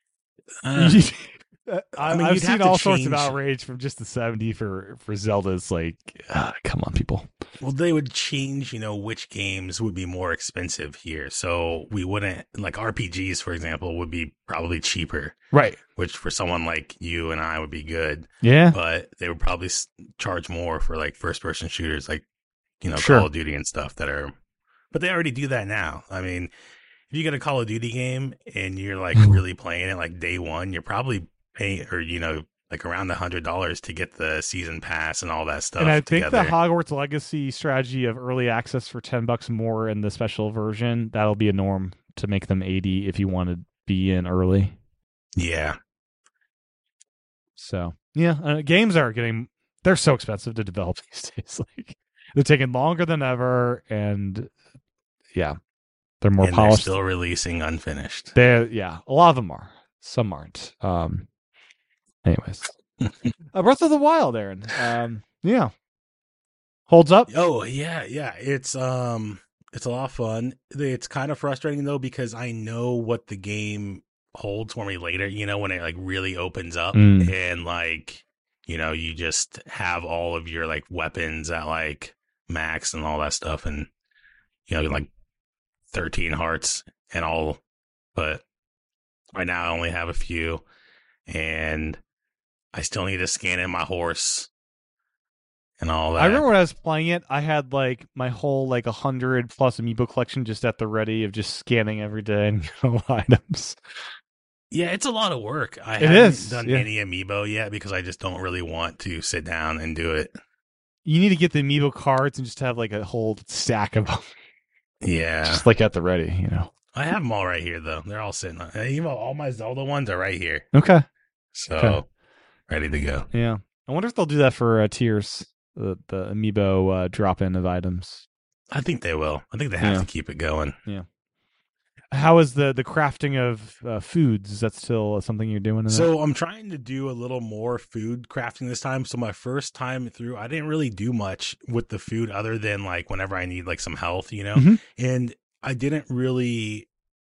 uh, I, I mean, have you'd have seen to all sorts of outrage from just the 70 for for Zelda. It's like, ah, come on, people. well, they would change. You know, which games would be more expensive here, so we wouldn't like RPGs, for example, would be probably cheaper, Right. which for someone like you and I would be good. Yeah. but they would probably s- charge more for like first person shooters like you know Sure. call of duty and stuff that are but they already do that now i mean if you get a call of duty game and you're like really playing it like day one you're probably paying or you know like around a hundred dollars to get the season pass and all that stuff and I think together. the Hogwarts Legacy strategy of early access for 10 bucks more in the special version, that'll be a norm to make them 80 if you want to be in early. yeah So, yeah, uh, games are getting they're so expensive to develop these days. Like they're taking longer than ever and yeah, they're more and they're still releasing unfinished They yeah, a lot of them are. Some aren't. Um anyways. uh, Breath of the Wild, Aaron. Um yeah. Holds up. Oh yeah, yeah. It's um it's a lot of fun. It's kind of frustrating though because I know what the game holds for me later, you know, when it like really opens up Mm. and like you know, you just have all of your like weapons at like max and all that stuff and you know, like 13 hearts and all but right now I only have a few and I still need to scan in my horse and all that. I remember when I was playing it, I had like my whole like a hundred plus amiibo collection just at the ready of just scanning every day and items. Yeah, it's a lot of work. I It haven't is, done yeah. any amiibo yet because I just don't really want to sit down and do it. You need to get the amiibo cards and just have like a whole stack of them, Yeah, just like at the ready, you know. I have them all right here though. They're all sitting. On, even all my Zelda ones are right here, Okay. so Okay. Ready to go. Yeah. I wonder if they'll do that for uh, Tears, the the amiibo uh, drop in of items. I think they will. I think they have Yeah. to keep it going. Yeah. How is the the crafting of uh, foods? Is that still something you're doing? That? So I'm trying to do a little more food crafting this time. So my first time through, I didn't really do much with the food other than like whenever I need like some health, you know. Mhm. And I didn't really